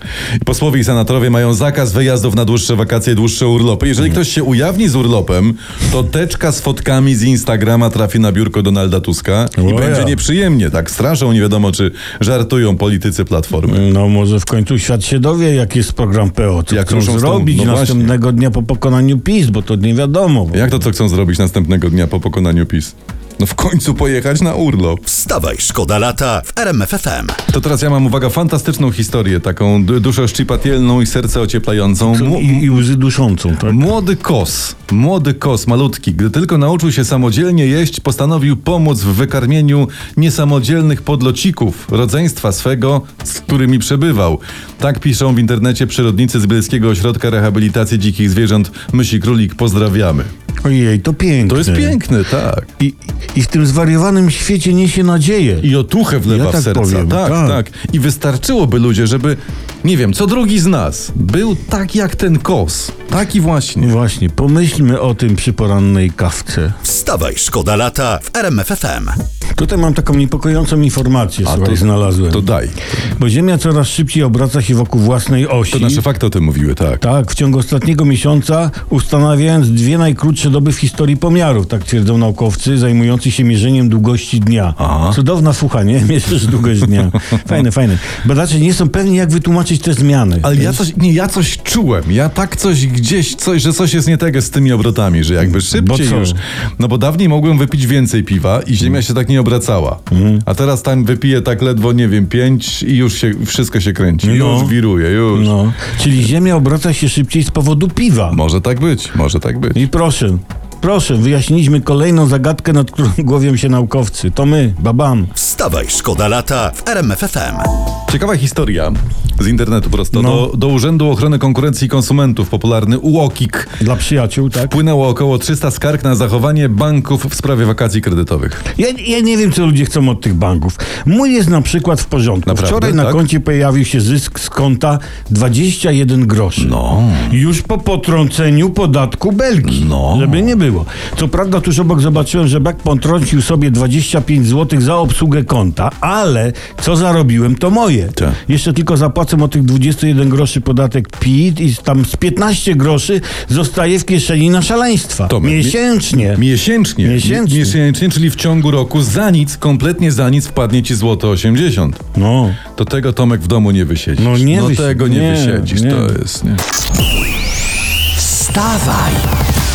Posłowie i senatorowie mają zakaz wyjazdów na dłuższe wakacje, dłuższe urlopy. Jeżeli Mhm. ktoś się ujawni z urlopem, to teczka z fotkami z Instagrama trafi na biurko Donalda Tuska i Oja. będzie nieprzyjemnie. Tak straszą, nie wiadomo czy żartują politycy Platformy. No może w końcu świat się dowie, jaki jest program PO, co Jak chcą ruszą z tą- zrobić no właśnie. następnego dnia po pokonaniu PiS, bo to nie wiadomo. Jak to co chcą zrobić następnego dnia po pokonaniu PiS? No w końcu pojechać na urlop. Wstawaj, szkoda lata w RMFFM. To teraz ja mam, uwaga, fantastyczną historię, taką d- duszę szczypatelną i serce ocieplającą. Mu- I, I łzy duszącą, tak? Młody kos, młody kos, malutki, gdy tylko nauczył się samodzielnie jeść, postanowił pomóc w wykarmieniu niesamodzielnych podlocików rodzeństwa swego, z którymi przebywał. Tak piszą w internecie przyrodnicy z Bielskiego Ośrodka Rehabilitacji Dzikich Zwierząt Mysi Królik. Pozdrawiamy. Ojej, to piękne. To jest piękne, tak. I, I w tym zwariowanym świecie niesie nadzieję. I otuchę wlewa Ja w tak serca. powiem, tak, tak, tak. I wystarczyłoby ludzie, żeby, nie wiem, co drugi z nas był tak jak ten kos. Taki właśnie. Właśnie, pomyślmy o tym przy porannej kawce. Wstawaj, szkoda lata w RMFFM. Tutaj mam taką niepokojącą informację, A słuchaj, to- znalazłem. To daj. Bo Ziemia coraz szybciej obraca się wokół własnej osi. To nasze fakty o tym mówiły, tak. Tak, w ciągu ostatniego miesiąca ustanawiając dwie najkrótsze doby w historii pomiarów, tak twierdzą naukowcy zajmujący się mierzeniem długości dnia. Aha. Cudowna fucha, nie? Mierzysz długość dnia. Fajne, fajne. Badacze nie są pewni, jak wytłumaczyć te zmiany. Ale ja coś, nie, ja coś czułem. Ja tak coś gdzieś, coś, że coś jest nie tego z tymi obrotami, że jakby szybciej co? Mm. już. No bo dawniej mogłem wypić więcej piwa i ziemia się tak nie obracała. A teraz tam wypiję tak ledwo, nie wiem, pięć i już się, wszystko się kręci. No. Już wiruje, już. No, czyli Ziemia obraca się szybciej z powodu piwa. Może tak być, może tak być. I proszę, proszę, wyjaśniliśmy kolejną zagadkę, nad którą głowią się naukowcy. To my, babam. Wstawaj, szkoda lata w RMFFM. Ciekawa historia z internetu prosto. No. Do, do Urzędu Ochrony Konkurencji i Konsumentów, popularny UOKiK, Dla przyjaciół, tak? wpłynęło około 300 skarg na zachowanie banków w sprawie wakacji kredytowych. Ja, ja nie wiem, co ludzie chcą od tych banków. Mój jest na przykład w porządku. Naprawdę, Wczoraj na tak? koncie pojawił się zysk z konta 21 groszy. No. Już po potrąceniu podatku Belgii. No. Żeby nie było. Co prawda tuż obok zobaczyłem, że Beck potrącił sobie 25 zł za obsługę konta, ale co zarobiłem, to moje. żyję. Tak. Jeszcze tylko zapłacę o tych 21 groszy podatek PIT i tam z 15 groszy zostaje w kieszeni na szaleństwa. Tomek, mi- miesięcznie. Miesięcznie. Miesięcznie. Mi- Miesięcznie, czyli w ciągu roku za nic, kompletnie za nic wpadnie ci złoto 80. no. To tego Tomek w domu nie wysiedzisz. No nie no wysi- tego nie, nie, wysiedzisz, nie. to jest nie. Wstawaj!